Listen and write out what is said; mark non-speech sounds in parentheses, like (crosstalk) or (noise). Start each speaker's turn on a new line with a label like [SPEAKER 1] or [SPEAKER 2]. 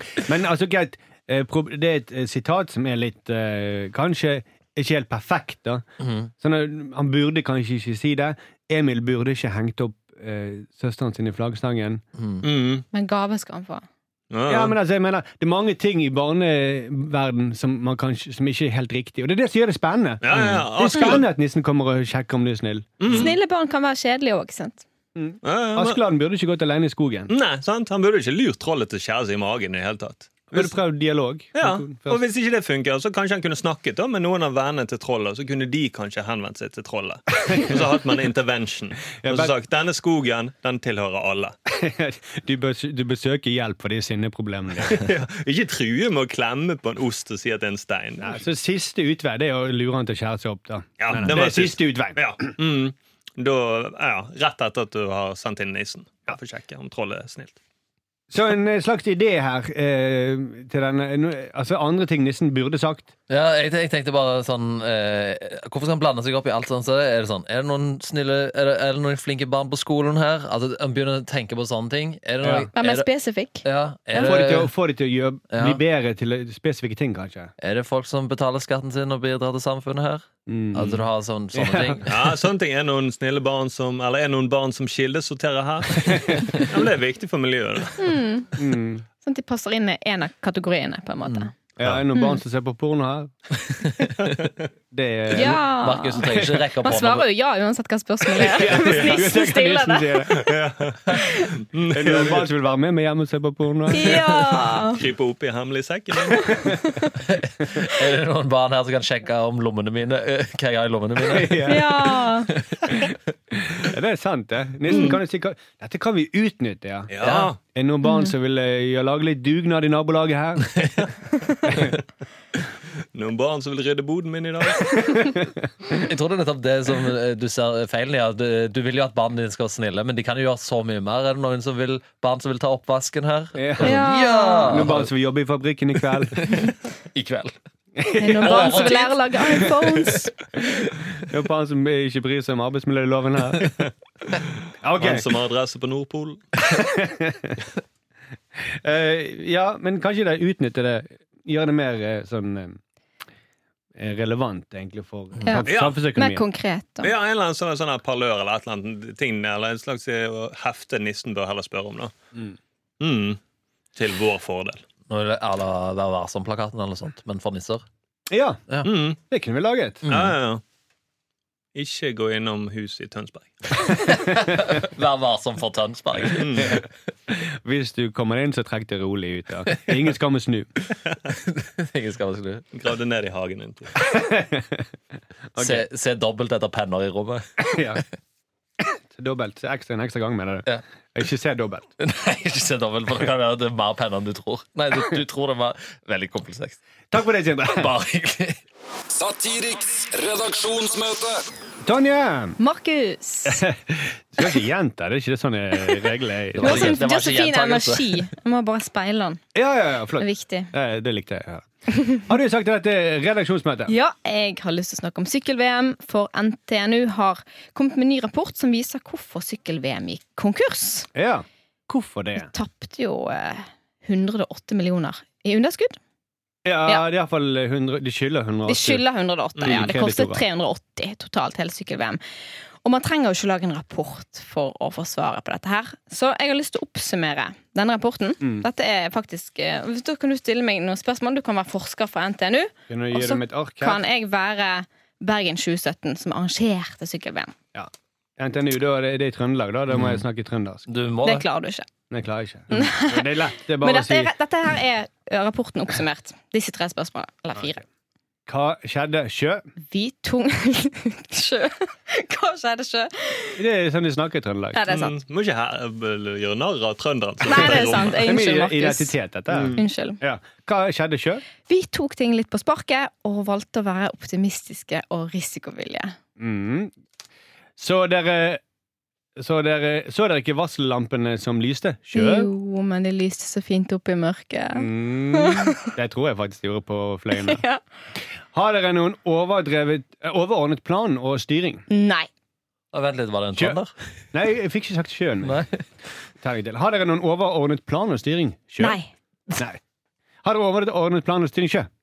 [SPEAKER 1] Men altså, greit, eh, prob- det er et eh, sitat som er litt eh, Kanskje ikke helt perfekt, da.
[SPEAKER 2] Mhm.
[SPEAKER 1] Sånn at han burde kanskje ikke si det. Emil burde ikke hengt opp eh, søsteren sin i flaggstangen.
[SPEAKER 2] Mm.
[SPEAKER 3] Men gave skal han få.
[SPEAKER 1] Ja, men altså, jeg mener, Det er mange ting i barneverden som, man kanskje, som ikke er helt riktig, og det er det som gjør det spennende. Mm.
[SPEAKER 2] Ja, ja, ja.
[SPEAKER 1] Det er spennende at nissen kommer og sjekker om du er snill.
[SPEAKER 3] Snille barn kan være kjedelige òg, sant?
[SPEAKER 2] Ja, ja, men- Mm.
[SPEAKER 1] Askeladden burde ikke gått alene i skogen.
[SPEAKER 2] Nei, sant? Han burde ikke lurt trollet til å skjære seg i magen. i det hele tatt
[SPEAKER 1] Burde prøvd dialog.
[SPEAKER 2] ja, Og hvis ikke det funker, så kanskje han kunne snakket da, med noen av vennene til trollet. Så kunne de kanskje henvendt seg til
[SPEAKER 1] (laughs)
[SPEAKER 2] trollet. Og så hatt man intervention. Og så sagt denne skogen den tilhører
[SPEAKER 1] (laughs)
[SPEAKER 2] alle.
[SPEAKER 1] du, bes du besøker hjelp for de sinneproblemene dine.
[SPEAKER 2] (laughs) Ja, ikke true med å klemme på en ost og si at det er en stein.
[SPEAKER 1] Ja, så Altså, siste utvei det er å lure han til å skjære seg opp, da.
[SPEAKER 2] Ja,
[SPEAKER 1] Nei, nei,
[SPEAKER 2] det var
[SPEAKER 1] det er siste utvei.
[SPEAKER 2] Ja. Mm. Da, ja, rett etter at du har sendt inn nissen. Ja, Få sjekke om trollet er snilt.
[SPEAKER 1] Så en eh, slags idé her eh, til denne nå- Altså andre ting nissen burde sagt.
[SPEAKER 4] Ja, jeg, jeg tenkte bare sånn eh, Hvorfor skal han blande seg opp i alt sånn? Så er det sånn, er det noen snille Er det, er det noen flinke barn på skolen her? Altså, Han begynner å tenke på sånne ting. Er det noe,
[SPEAKER 3] Vær mer
[SPEAKER 4] er det,
[SPEAKER 3] spesifikk.
[SPEAKER 4] ja, er
[SPEAKER 1] Få de til å,
[SPEAKER 4] det,
[SPEAKER 1] få de til å gjøre,
[SPEAKER 4] Ja.
[SPEAKER 1] bli bedre til eh, spesifikke ting, kanskje.
[SPEAKER 4] er det folk som betaler skatten sin og bidrar til samfunnet her?
[SPEAKER 1] Mm.
[SPEAKER 4] At du har sånn, sånne ting?
[SPEAKER 2] Ja, sånne ting. Er noen snille barn som Eller er noen barn som kildesorterer
[SPEAKER 1] (laughs)
[SPEAKER 2] her? Ja, men Det er viktig for miljøet. da.
[SPEAKER 1] Mm.
[SPEAKER 3] Sånn at de passer inn i en av kategoriene, på en måte.
[SPEAKER 1] Ja, er det
[SPEAKER 3] Mm.
[SPEAKER 1] noen barn som ser på porno
[SPEAKER 3] (laughs)
[SPEAKER 1] her? Det er
[SPEAKER 3] Ja!
[SPEAKER 4] Markus, du trenger ikke rekke opp
[SPEAKER 3] Man
[SPEAKER 4] hånda.
[SPEAKER 3] svarer jo ja uansett hva spørsmålet
[SPEAKER 4] (laughs)
[SPEAKER 3] er. (laughs) Hvis
[SPEAKER 1] (laughs)
[SPEAKER 3] nissen
[SPEAKER 1] Uansett hva
[SPEAKER 3] stiller
[SPEAKER 1] nissen
[SPEAKER 3] det.
[SPEAKER 1] sier
[SPEAKER 3] (laughs)
[SPEAKER 1] det. Er det noen barn som vil være med meg hjem og se på porno? (laughs)
[SPEAKER 3] Ja!
[SPEAKER 2] Krype opp i hemmelig sekk. eller?
[SPEAKER 4] Er det noen barn her som kan sjekke om lommene mine eh, hva jeg har i lommene mine?
[SPEAKER 3] Ja!
[SPEAKER 1] Ja, det er sant, det. Nissen kan jo si hva- Dette kan vi utnytte, ja.
[SPEAKER 2] Ja.
[SPEAKER 1] Er det noen barn som vil eh, gjøre- lage litt dugnad i nabolaget her?
[SPEAKER 2] Noen barn som vil rydde boden min i dag.
[SPEAKER 4] (laughs) Jeg tror det er nettopp det som eh, du ser feilen i. at Du, eh, du vil jo at barna dine skal være snille, men de kan jo gjøre så mye mer. Er det noen som vil, barn som vil ta oppvasken her?
[SPEAKER 1] Ja.
[SPEAKER 3] ja.
[SPEAKER 1] Noen barn som vil jobbe i fabrikken i kveld?
[SPEAKER 4] I kveld.
[SPEAKER 3] Er det noen barn som vil lære å lage iPhones?
[SPEAKER 1] Noen barn som ikke bryr seg om arbeidsmiljøloven her? Ok,
[SPEAKER 2] Han som har adresse på Nordpolen.
[SPEAKER 1] eh, Ja, men kanskje de utnytter det. Gjør det mer eh, sånn eh, relevant, egentlig, for
[SPEAKER 3] Ja.
[SPEAKER 1] sam-
[SPEAKER 3] Mer
[SPEAKER 1] samfunnsøkonomien.
[SPEAKER 3] konkret, da.
[SPEAKER 2] Ja, en eller annen sånn, sånn her parlør eller et eller annet ting, eller en slags eh, hefte nissen bør heller spørre om. da. Mm. Til vår fordel.
[SPEAKER 4] Nå er det à la Vær varsom-plakaten eller noe sånt, men for nisser.
[SPEAKER 1] Ja,
[SPEAKER 2] Mm.
[SPEAKER 1] det kunne vi laget.
[SPEAKER 2] Ja, ja, ja. Ikke gå innom huset i Tønsberg.
[SPEAKER 4] Vær varsom for Tønsberg. (laughs)
[SPEAKER 2] Mm.
[SPEAKER 1] Hvis du kommer inn, så trekk det rolig ut. Ja. Ingen skal må snu.
[SPEAKER 4] Ingen skal være snill.
[SPEAKER 2] Gravde ned i hagen din.
[SPEAKER 4] Se, se dobbelt etter penner i rommet.
[SPEAKER 1] (laughs) Ja. Så Dobbelt. Så ekstra en ekstra gang, mener du?
[SPEAKER 4] Ja.
[SPEAKER 1] Ikke se dobbelt.
[SPEAKER 4] (laughs) Nei, ikke se dobbelt, for det kan være at det er mer penner enn du tror. Nei, du, du tror det var veldig komplekst.
[SPEAKER 1] Takk for det,
[SPEAKER 3] (laughs)
[SPEAKER 1] Sindre.
[SPEAKER 4] Bare hyggelig.
[SPEAKER 5] Satiriks redaksjonsmøte.
[SPEAKER 1] Tonje!
[SPEAKER 3] Markus!
[SPEAKER 4] (laughs)
[SPEAKER 1] Du skal ikke gjenta det. er ikke det sånne regler er.
[SPEAKER 4] Det
[SPEAKER 3] Du
[SPEAKER 4] var
[SPEAKER 3] har
[SPEAKER 4] ikke- det
[SPEAKER 3] sånn
[SPEAKER 4] var ikke
[SPEAKER 3] Josefin
[SPEAKER 4] gjentagelse.
[SPEAKER 3] energi. Jeg må bare speile den.
[SPEAKER 1] Ja, ja, ja,
[SPEAKER 3] Det
[SPEAKER 1] flott.
[SPEAKER 3] er viktig.
[SPEAKER 1] Det, det likte jeg. Ja.
[SPEAKER 3] (laughs)
[SPEAKER 1] Har du sagt at dette er redaksjonsmøte?
[SPEAKER 3] Ja, jeg har lyst til å snakke om sykkel-VM, for NTNU har kommet med en ny rapport som viser hvorfor sykkel-VM gikk konkurs.
[SPEAKER 1] Ja. Hvorfor det?
[SPEAKER 3] Tapte jo eh, 108 millioner i underskudd.
[SPEAKER 1] Ja,
[SPEAKER 3] Ja.
[SPEAKER 1] det er iallfall 100 De skylder 180.
[SPEAKER 3] De skylder 108.
[SPEAKER 1] Mm,
[SPEAKER 3] ja, Det kostet
[SPEAKER 1] kreditorer.
[SPEAKER 3] 380 totalt, hele sykkel-VM. Og man trenger jo ikke lage en rapport for å forsvare på dette her. Så jeg har lyst til å oppsummere denne rapporten.
[SPEAKER 1] Mm.
[SPEAKER 3] Dette er faktisk eh, Da kan du stille meg noen spørsmål. Du kan være forsker fra NTNU.
[SPEAKER 1] Kan du gi
[SPEAKER 3] Og så
[SPEAKER 1] dem et ark her?
[SPEAKER 3] Kan jeg være Bergen 2017, som arrangerte sykkel-VM?
[SPEAKER 1] NTNU, da er det, det er i Trøndelag, da. Da må
[SPEAKER 3] Mm.
[SPEAKER 1] jeg snakke trøndersk.
[SPEAKER 4] Du må
[SPEAKER 3] Det
[SPEAKER 4] det.
[SPEAKER 3] klarer du ikke.
[SPEAKER 1] Det klarer jeg ikke. (laughs) Men Det er lett. Det er
[SPEAKER 3] Men
[SPEAKER 1] bare å
[SPEAKER 3] dette,
[SPEAKER 1] si
[SPEAKER 3] er, dette her er eh, rapporten oppsummert. Disse tre spørsmålene. Eller fire.
[SPEAKER 1] Hva skjedde? Sjø?
[SPEAKER 3] Vi tung... (laughs) Sjø. Hva skjedde sjø?
[SPEAKER 1] Det er sånn de snakker i Trøndelag.
[SPEAKER 3] Ja, det er sant.
[SPEAKER 2] Mm. Må ikke her, vel, gjøre narr av trønderen. som
[SPEAKER 3] Nei,
[SPEAKER 2] sitter i
[SPEAKER 3] det er
[SPEAKER 2] rommet.
[SPEAKER 3] sant. Jeg,
[SPEAKER 1] Det er mye
[SPEAKER 3] unnskyld, Markus.
[SPEAKER 1] identitet, dette. her.
[SPEAKER 3] Unnskyld.
[SPEAKER 1] Ja. Hva skjedde sjø?
[SPEAKER 3] Vi tok ting litt på sparket og valgte å være optimistiske og risikovillige.
[SPEAKER 1] Mm. Så dere så dere, så dere ikke varsellampene som lyste? Sjø?
[SPEAKER 3] Jo, men det lyste så fint opp i mørket.
[SPEAKER 1] Mm. (laughs) Det tror jeg faktisk de gjorde på Fløyen.
[SPEAKER 3] (laughs) Ja.
[SPEAKER 1] Har dere noen overdrevet, eh, overordnet plan og styring?
[SPEAKER 3] Nei.
[SPEAKER 4] Å, Vent litt, var det en trønder?
[SPEAKER 1] Nei, jeg fikk ikke sagt sjøen.
[SPEAKER 4] Nei.
[SPEAKER 1] Tar jeg til. Har dere noen overordnet plan og styring? Sjø?
[SPEAKER 3] Nei.
[SPEAKER 1] Nei. Har dere overordnet plan og styring sjø?